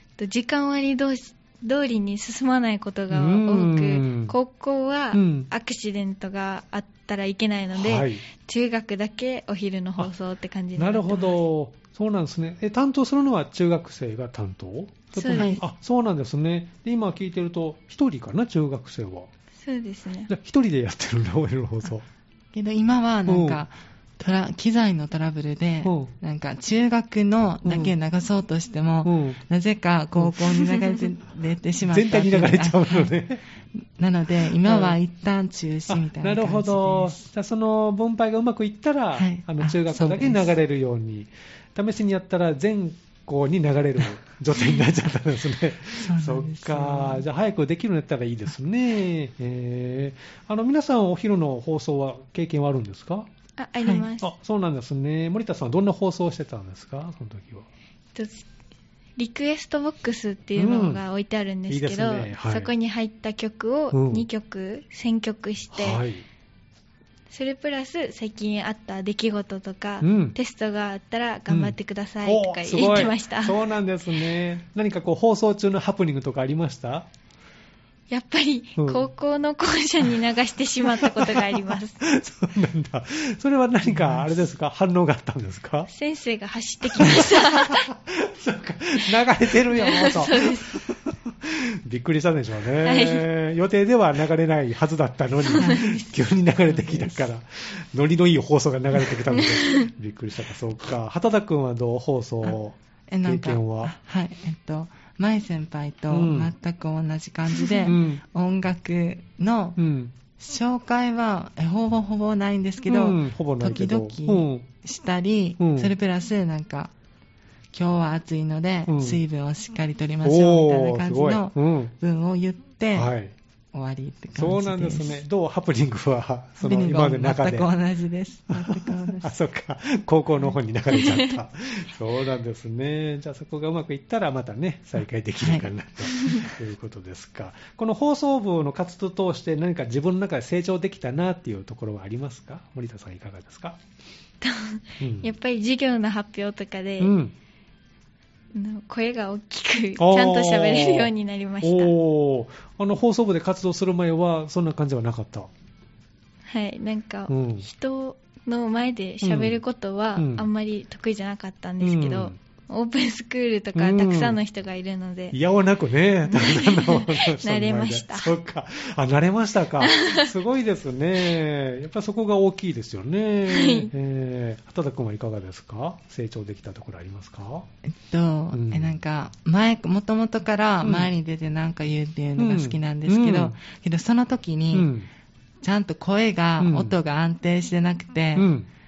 と時間割通し通りに進まないことがう多んく高校はうんアクシデントがあったらいけないので、はい中学だけお昼の放送って感じにななってるますほど。そうなんですね。え、担当するのは中学生が担当そうですあ、そうなんですね。で、今聞いてると、一人かな、中学生は。そうですねじゃあ一人でやってるんだ、俺の放送。けど今はなんか、トラ機材のトラブルで、うんなんか中学のだけ流そうとしても、うんなぜか高校に流れてしまった全体に流れちゃうのね。 なので今は一旦中止みたいあな感るじですほど。じゃあその分配がうまくいったら、はいあのあ。中学だけ流れるように、試しにやったら全校に流れる状態になっちゃったんですね そうなんですそっよか。じゃあ早くできるようになったらいいですね。えー、あの、皆さんお昼の放送は経験はあるんですかああります、あ、そうなんですね。森田さんはどんな放送をしてたんですかその時は。とリクエストボックスっていうのが置いてあるんですけど、うんいいですねはいそこに入った曲をうん2曲選曲して、はい。それプラス最近あった出来事とか、うんテストがあったら頑張ってくださいとかおーす言ごっいてました、そうなんですね。何かこう放送中のハプニングとかありま したやっぱりうん高校の校舎に流してしまったことがあります、そうなんだ。それは何か、あれですか反応があったんですか 先生が走ってきましたそうか、流れてるよ、と。 びっくりしたんでしょうね、予定では流れないはずだったのに、急に流れてきたから、ノリのいい放送が流れてきた ので、びっくりしたか、そうか。畑田君はどう放送えなん経か験はあはいえっと舞先輩とうん全く同じ感じで、うん音楽のうん。紹介はえほぼほぼないんですけど、うんほぼないけど時々したり、うんそれプラスなんか今日は暑いので、うん水分をしっかりとりましょうみたいな感じおーのすごいうん文を言って、はい。終わりって感じです。そうなんですね。どうハプニングは、そハのプニング今はまでの中で。全く同じです。全く 同じあ、そっか。高校の方に流れちゃった。そうなんですね。じゃあそこがうまくいったらまたね、再開できるかな、ということですか。この放送部の活動を通して何か自分の中で成長できたなっていうところはありますか森田さんいかがですか、うんやっぱり授業の発表とかで、うんあの声が大きく、ちゃんおーと喋れるようになりました。おーあの放送部で活動する前はそんな感じはなかった。はい、なんか、うん人の前で喋ることはあうんんまり得意じゃなかったんですけうど、んオープンスクールとかたくさんの人がいるので、いやわなくね、慣慣れましたそっか、あ、慣れましたか。すごいですね。やっぱそこが大きいですよね。いえー、畑君はいかがですか成長できたところありますかえっと、うんえなんか前もともとから前に出てなんか言うっていうのが好きなんですけど、うんけどその時うに、ん。ちゃんと声が、うん音が安定してなくて、うん。